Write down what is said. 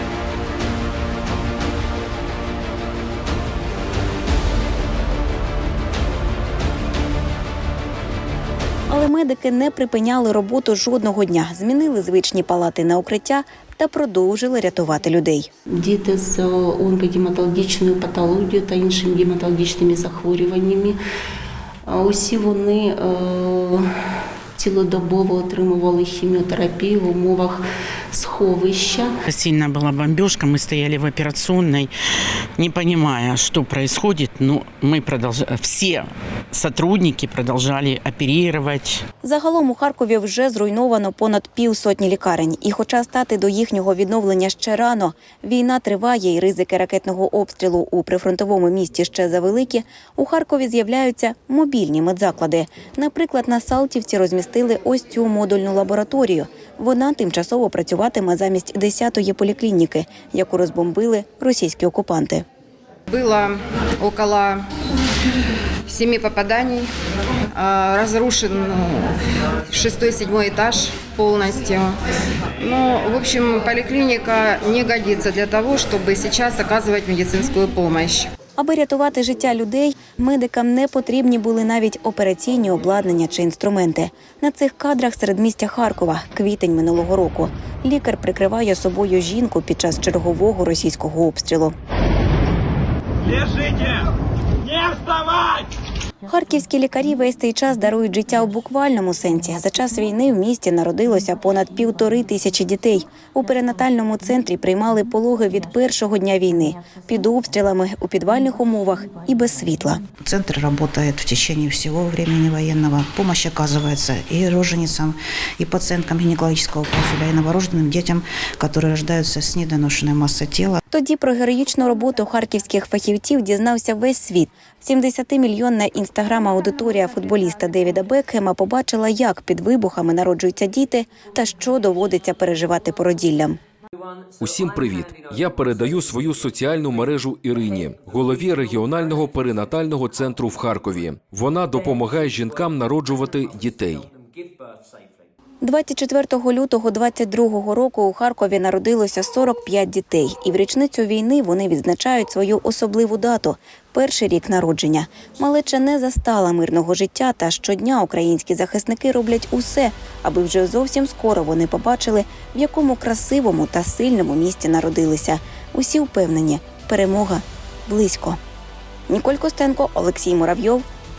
Але медики не припиняли роботу жодного дня, змінили звичні палати на укриття та продовжили рятувати людей. Діти з онкогематологічною патологією та іншими гематологічними захворюваннями. Усі вони е, цілодобово отримували хіміотерапію в умовах сховища. Постійно була бомбіжка, ми стояли в операційній, не розуміє, що відбувається, Ну ми продовжували, всі сотрудники продовжували оперувати. Загалом у Харкові вже зруйновано понад півсотні лікарень, і, хоча стати до їхнього відновлення ще рано, війна триває, і ризики ракетного обстрілу у прифронтовому місті ще завеликі, у Харкові з'являються мобільні медзаклади. Наприклад, на Салтівці розмістили розмістили ось цю модульну лабораторію. Вона тимчасово працюватиме замість десятої поліклініки, яку розбомбили російські окупанти. Було около семи попаданий. Разрушен 6-7 ну, етаж повністю. Ну, в общем, поліклініка не годиться для того, чтобы сейчас оказывать медицинську помощь. Аби рятувати життя людей, медикам не потрібні були навіть операційні обладнання чи інструменти. На цих кадрах серед містя Харкова квітень минулого року. Лікар прикриває собою жінку під час чергового російського обстрілу. Лежите! Не вставать! Харківські лікарі весь цей час дарують життя у буквальному сенсі. За час війни в місті народилося понад півтори тисячі дітей. У перинатальному центрі приймали пологи від першого дня війни під обстрілами у підвальних умовах і без світла. Центр працює в течение всього времени воєнного. Помощь оказывается і роженицам, і пацієнткам гінекологічного профіля, і новорожденим дітям, які рождаються з недоношеною масою тіла. Тоді про героїчну роботу харківських фахівців дізнався весь світ. 70 70-мільйонна інстаграм-аудиторія футболіста Девіда Бекхема побачила, як під вибухами народжуються діти та що доводиться переживати породіллям. Усім привіт! Я передаю свою соціальну мережу Ірині, голові регіонального перинатального центру в Харкові. Вона допомагає жінкам народжувати дітей. 24 лютого 22 року у Харкові народилося 45 дітей, і в річницю війни вони відзначають свою особливу дату перший рік народження. Малеча не застала мирного життя, та щодня українські захисники роблять усе, аби вже зовсім скоро вони побачили, в якому красивому та сильному місті народилися. Усі впевнені, перемога близько. Ніколь Костенко, Олексій Муравйов.